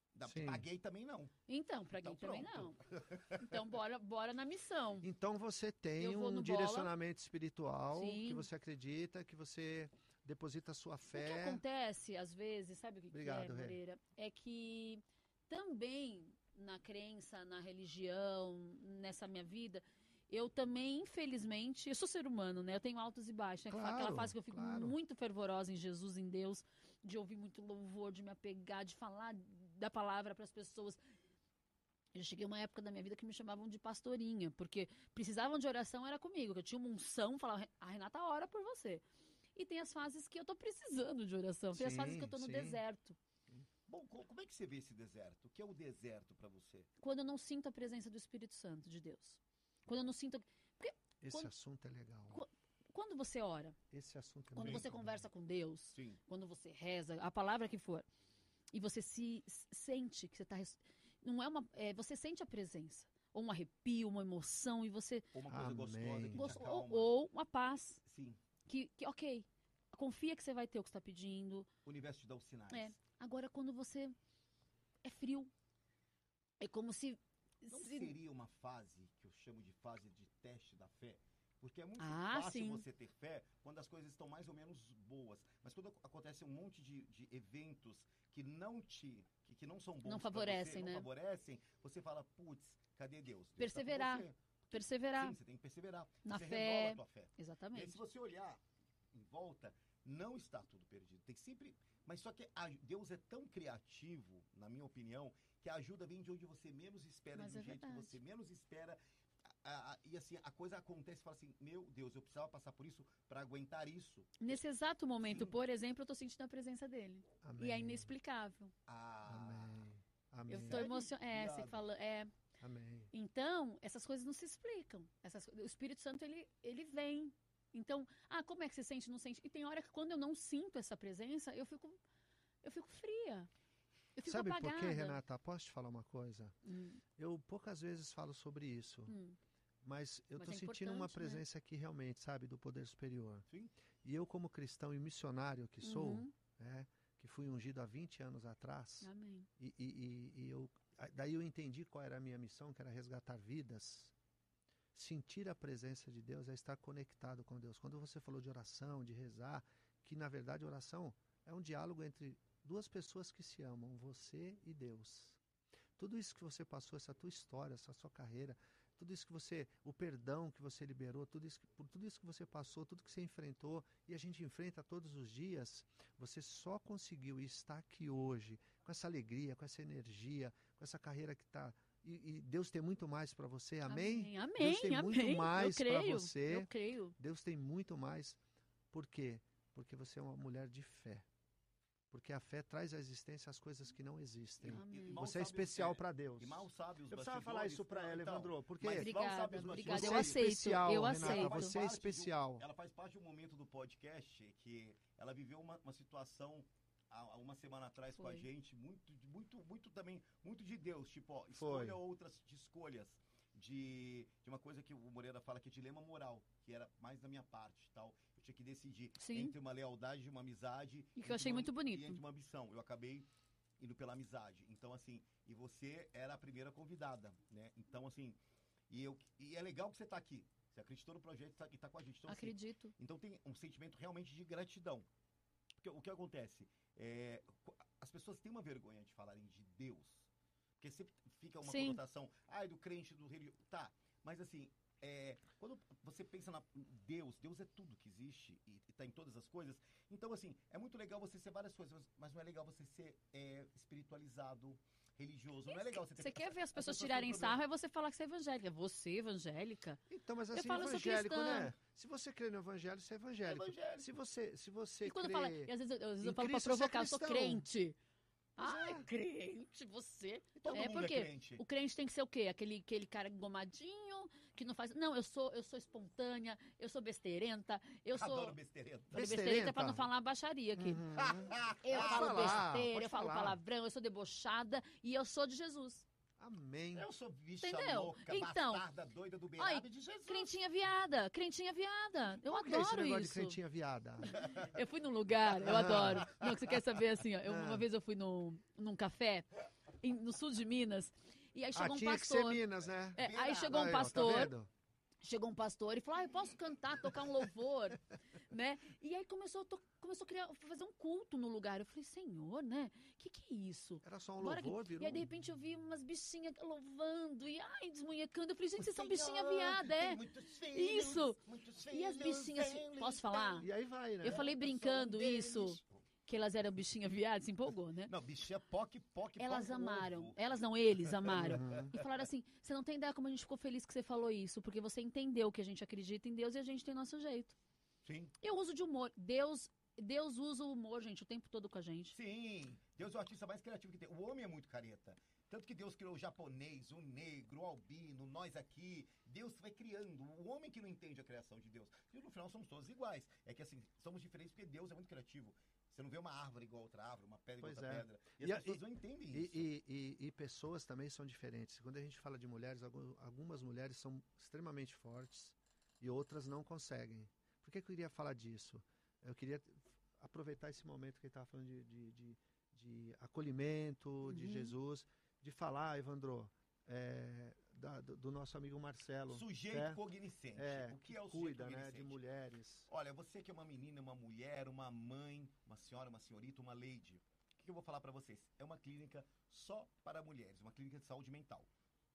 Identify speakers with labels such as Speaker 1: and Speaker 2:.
Speaker 1: Da,
Speaker 2: Sim.
Speaker 1: pra gay também não.
Speaker 3: Então, pra
Speaker 1: Então,
Speaker 3: quem também não. Então, bora, bora na missão.
Speaker 2: Então você tem
Speaker 3: Eu vou
Speaker 2: um
Speaker 3: no
Speaker 2: direcionamento espiritual que
Speaker 3: Sim.
Speaker 2: você acredita, que você deposita a sua
Speaker 3: O que
Speaker 2: fé.
Speaker 3: acontece, às vezes, sabe o que, que
Speaker 2: Obrigado,
Speaker 3: é,
Speaker 2: Rê.
Speaker 3: Moreira? É que também na crença, na religião, nessa minha vida, eu também, infelizmente, eu sou ser humano, né? Eu tenho altos e baixos. Né? Aquela-
Speaker 2: Claro,
Speaker 3: Aquela fase que eu fico
Speaker 2: claro.
Speaker 3: muito fervorosa em Jesus, em Deus, de ouvir muito louvor, de me apegar, de falar da palavra para as pessoas. Eu cheguei a uma época da minha vida que me chamavam de pastorinha, porque precisavam de oração, era comigo. que Eu tinha uma unção, falava, a Renata ora por você. E tem as fases que eu tô precisando de oração, tem as fases que eu tô no
Speaker 2: Sim, sim.
Speaker 3: deserto.
Speaker 1: Bom, co- como é que você vê esse deserto? O que é o deserto pra você?
Speaker 3: Quando eu não sinto a presença do Espírito Santo de Deus. Quando eu não sinto.
Speaker 2: Esse
Speaker 3: Quando-
Speaker 2: assunto é legal.
Speaker 3: Qu- Quando você ora,
Speaker 2: Esse assunto é
Speaker 3: quando
Speaker 2: muito
Speaker 3: você
Speaker 2: bom.
Speaker 3: conversa com Deus,
Speaker 1: Sim.
Speaker 3: quando você reza, a palavra que for, e você se s- sente que você tá. res- Não é uma. é, você sente a presença. Ou um arrepio, uma emoção, e você.
Speaker 1: Ou uma coisa
Speaker 2: Amém.
Speaker 1: gostosa que
Speaker 3: gosto-
Speaker 1: te
Speaker 3: ou,
Speaker 1: acalma.
Speaker 3: ou uma paz.
Speaker 1: Sim.
Speaker 3: Que, que, ok. Confia que você vai ter o que você tá pedindo.
Speaker 1: O universo te dá os sinais.
Speaker 3: É. Agora, quando você é frio, é como se.
Speaker 1: Não
Speaker 3: se-
Speaker 1: seria uma fase que eu chamo de fase de teste da fé? Porque é muito
Speaker 3: Ah,
Speaker 1: fácil
Speaker 3: sim.
Speaker 1: você ter fé quando as coisas estão mais ou menos boas. Mas quando ac- acontece um monte de, de eventos que não te. que, que não são bons. pra
Speaker 3: favorecem,
Speaker 1: você,
Speaker 3: né?
Speaker 1: Não favorecem, você fala, putz, cadê Deus? Deus tá com
Speaker 3: Perseverar.
Speaker 1: você.
Speaker 3: Perseverar.
Speaker 1: Sim, você tem que perseverar.
Speaker 3: Na
Speaker 1: você
Speaker 3: fé.
Speaker 1: renova a tua fé. E aí,
Speaker 3: Exatamente.
Speaker 1: se você olhar em volta, não está tudo perdido. Tem sempre. Mas só que a- Deus é tão criativo, na minha opinião, que a ajuda vem de onde você menos espera,
Speaker 3: Mas
Speaker 1: de um
Speaker 3: é
Speaker 1: jeito
Speaker 3: verdade.
Speaker 1: que você menos espera. A- a- e assim, a coisa acontece e fala assim: Meu Deus, eu precisava passar por isso para aguentar isso.
Speaker 3: Nesse exato momento,
Speaker 1: Sim.
Speaker 3: por exemplo, eu tô sentindo a presença dele.
Speaker 2: Amém.
Speaker 3: E é inexplicável.
Speaker 1: Ah,
Speaker 2: Amém. Amém.
Speaker 3: Eu tô
Speaker 1: Sério?
Speaker 3: emocionada. É, você
Speaker 1: Viado.
Speaker 3: fala. É.
Speaker 2: Amém.
Speaker 3: Então, essas coisas não se explicam. Essas, o Espírito Santo, ele, ele vem. Então, ah, como é que você sente, não sente? E tem hora que quando eu não sinto essa presença, eu fico. Eu fico fria. Eu fico
Speaker 2: Sabe
Speaker 3: apagada.
Speaker 2: por quê, Renata? Posso te falar uma coisa?
Speaker 3: Hum,
Speaker 2: Eu poucas vezes falo sobre isso,
Speaker 3: hum.
Speaker 2: mas eu
Speaker 3: Mas
Speaker 2: tô
Speaker 3: é
Speaker 2: sentindo uma
Speaker 3: importante, né?
Speaker 2: presença aqui realmente, sabe, do poder superior.
Speaker 1: Sim.
Speaker 2: E eu, como cristão e missionário que sou,
Speaker 3: Uhum. Ah.
Speaker 2: né, que fui ungido há 20 anos atrás,
Speaker 3: Amém.
Speaker 2: e, e- e- e eu, a- daí eu entendi qual era a minha missão, que era resgatar vidas. Sentir a presença de Deus é estar conectado com Deus. Quando você falou de oração, de rezar, que na verdade oração é um diálogo entre duas pessoas que se amam, você e Deus. Tudo isso que você passou, essa tua história, essa sua carreira, tudo isso que você, o perdão que você liberou, tudo isso que, por tudo isso que você passou, tudo que você enfrentou e a gente enfrenta todos os dias, você só conseguiu estar aqui hoje com essa alegria, com essa energia, com essa carreira que está. E, e Deus tem muito mais para você, amém?
Speaker 3: Amém, amém.
Speaker 2: Deus tem muito
Speaker 3: amém.
Speaker 2: mais
Speaker 3: eu
Speaker 2: pra
Speaker 3: creio,
Speaker 2: você.
Speaker 3: Eu creio.
Speaker 2: Deus tem muito mais. Por quê? Porque você é uma mulher de fé. Porque a fé traz à existência as coisas que não existem.
Speaker 3: Amém.
Speaker 1: mal
Speaker 2: Você é
Speaker 1: sabe-
Speaker 2: especial
Speaker 1: é,
Speaker 2: para Deus.
Speaker 1: E mal
Speaker 2: Eu
Speaker 1: sabe os
Speaker 2: precisava falar
Speaker 1: bastidores,
Speaker 2: isso para
Speaker 1: não,
Speaker 2: ela,
Speaker 1: então.
Speaker 2: Evandro, porque
Speaker 1: mas-
Speaker 3: Obrigada,
Speaker 1: sabe os
Speaker 3: obrigada.
Speaker 1: bastidores.
Speaker 2: você
Speaker 3: Eu
Speaker 2: é
Speaker 3: aceito,
Speaker 2: especial,
Speaker 3: eu
Speaker 2: Renata,
Speaker 1: Faz
Speaker 2: você é
Speaker 3: aceito.
Speaker 1: parte de um-
Speaker 2: especial.
Speaker 1: Ela faz parte de um momento do podcast que ela viveu uma, uma situação há, há uma semana atrás com a
Speaker 3: Foi.
Speaker 1: gente, muito, de- muito, muito também, muito de Deus, tipo, ó,
Speaker 2: Foi.
Speaker 1: escolha outras de escolhas. De, de uma coisa que o Moreira fala que é dilema moral, que era mais da minha parte e tal. Eu tinha que decidir
Speaker 3: Sim.
Speaker 1: entre uma lealdade e uma amizade.
Speaker 3: E que
Speaker 1: entre
Speaker 3: eu achei
Speaker 1: uma-
Speaker 3: muito bonito.
Speaker 1: E é entre uma ambição. Eu acabei indo pela amizade. Então, assim, e você era a primeira convidada, né? Então, assim, e, eu, e é legal que você tá aqui. Você acreditou no projeto e tá, e tá com a gente. Então, assim,
Speaker 3: Acredito.
Speaker 1: então tem um sentimento realmente de gratidão. Porque o que acontece? É, co- as pessoas têm uma vergonha de falarem de Deus. Porque sempre fica uma
Speaker 3: Sim.
Speaker 1: conotação, ai, do crente, do religioso. Tá, mas assim, é, quando você pensa na em Deus, Deus é tudo que existe e está em todas as coisas. Então, assim, é muito legal você ser várias coisas, mas, mas não é legal você ser é, espiritualizado, religioso. Não é legal você ter
Speaker 3: Você quer ver as
Speaker 1: pessoas
Speaker 3: pessoas
Speaker 1: têm um
Speaker 3: tirarem
Speaker 1: problema.
Speaker 3: sarro, é você falar que você é evangélica. Você, evangélica?
Speaker 2: Então, mas assim,
Speaker 3: falo, eu sou
Speaker 2: evangélico,
Speaker 3: cristã.
Speaker 2: né? Se você crê no evangelho, você é evangélico.
Speaker 1: Evangélico.
Speaker 2: Se você, se você
Speaker 3: e quando
Speaker 2: crê...
Speaker 3: fala. E às vezes eu, às vezes eu
Speaker 2: em
Speaker 3: falo
Speaker 2: Cristo, você é
Speaker 3: pra provocar, eu sou
Speaker 2: cristão.
Speaker 3: crente.
Speaker 2: Pois
Speaker 3: Ah,
Speaker 2: é.
Speaker 3: crente, você.
Speaker 1: Todo
Speaker 3: é
Speaker 1: mundo
Speaker 3: porque
Speaker 1: é crente.
Speaker 3: O crente tem que ser o quê? Aquele, aquele cara engomadinho, que não faz. Não, eu sou, eu sou espontânea, eu sou besteirenta, eu sou.
Speaker 1: Adoro besteirento.
Speaker 3: Falei besteirenta pra não
Speaker 2: Besteirenta.
Speaker 3: falar baixaria aqui.
Speaker 2: Uhum.
Speaker 3: Eu
Speaker 2: Pode
Speaker 3: falo
Speaker 2: falar,
Speaker 3: besteira,
Speaker 2: pode
Speaker 3: eu falo
Speaker 2: falar.
Speaker 3: palavrão, eu sou debochada e eu sou de Jesus.
Speaker 2: Amém.
Speaker 1: Eu sou bicha
Speaker 3: Entendeu?
Speaker 1: louca,
Speaker 3: Então,
Speaker 1: bastarda, doida do beirado
Speaker 3: ai,
Speaker 1: de Jesus.
Speaker 3: Crentinha viada, crentinha viada. Eu
Speaker 2: Qual que é esse
Speaker 3: adoro
Speaker 2: negócio de
Speaker 3: isso.
Speaker 2: crentinha viada?
Speaker 3: Eu fui num lugar, eu
Speaker 2: Ah.
Speaker 3: adoro. Não, que você quer saber assim, ó. Eu,
Speaker 2: Ah.
Speaker 3: uma vez eu fui num, num café em- no sul de Minas e aí
Speaker 2: Ah,
Speaker 3: chegou um
Speaker 2: tinha que ser
Speaker 3: pastor.
Speaker 2: Minas, né?
Speaker 3: É,
Speaker 1: Beirada.
Speaker 3: aí chegou
Speaker 2: Aí,
Speaker 3: um
Speaker 2: ó, tá
Speaker 3: pastor,
Speaker 2: vendo?
Speaker 3: chegou um pastor e falou: ah, eu posso cantar, tocar um louvor, né? E aí começou a, to- começou a criar, fazer um culto no lugar. Eu falei, senhor, né? Que que é isso?
Speaker 2: Era só um
Speaker 3: Bora que-
Speaker 2: louvor, virou...
Speaker 3: E aí, de repente, eu vi umas bichinhas louvando e ai, desmunhecando. Eu falei, gente, vocês são bichinha viada, é? Isso. E as bichinhas, assim, posso falar?
Speaker 2: E aí vai, né?
Speaker 3: Eu
Speaker 1: um
Speaker 3: falei brincando isso, que elas eram bichinha viada, se empolgou, né?
Speaker 1: Não, bichinha poc, poc,
Speaker 3: Elas
Speaker 1: poc,
Speaker 3: amaram,
Speaker 1: ovo.
Speaker 3: elas não, eles amaram.
Speaker 2: Uhum.
Speaker 3: E falaram assim: você não tem ideia como a gente ficou feliz que você falou isso, porque você entendeu que a gente acredita em Deus e a gente tem nosso jeito.
Speaker 1: Sim.
Speaker 3: Eu uso de humor. Deus, Deus usa o humor, gente, o tempo todo com a gente.
Speaker 1: Sim. Deus é o artista mais criativo que tem. O homem é muito careta. Tanto que Deus criou o japonês, o negro, o albino, nós aqui. Deus vai criando. O homem que não entende a criação de Deus. E no final somos todos iguais. É que assim, somos diferentes porque Deus é muito criativo. Você não vê uma árvore igual a outra árvore, uma pedra igual a
Speaker 2: Pois
Speaker 1: outra
Speaker 2: é.
Speaker 1: pedra. E,
Speaker 2: E
Speaker 1: as
Speaker 2: a-
Speaker 1: pessoas não entendem
Speaker 2: E,
Speaker 1: isso.
Speaker 2: e- e- e pessoas também são diferentes. Quando a gente fala de mulheres, algu- algumas mulheres são extremamente fortes e outras não conseguem. Por que, que eu queria falar disso? Eu queria aproveitar esse momento que ele estava falando de, de- de- de acolhimento, de
Speaker 3: Uhum.
Speaker 2: Jesus, de falar, "Ah, Evandro, é, da- do, do nosso amigo Marcelo,
Speaker 1: Sujeito
Speaker 2: é.
Speaker 1: cognicente.
Speaker 2: É,
Speaker 1: o que é o sujeito
Speaker 2: cuida né,
Speaker 1: cognicente?
Speaker 2: de mulheres.
Speaker 1: Olha, você que é uma menina, uma mulher, uma mãe, uma senhora, uma senhorita, uma lady. O que eu vou falar pra vocês? É uma clínica só para mulheres, uma clínica de saúde mental.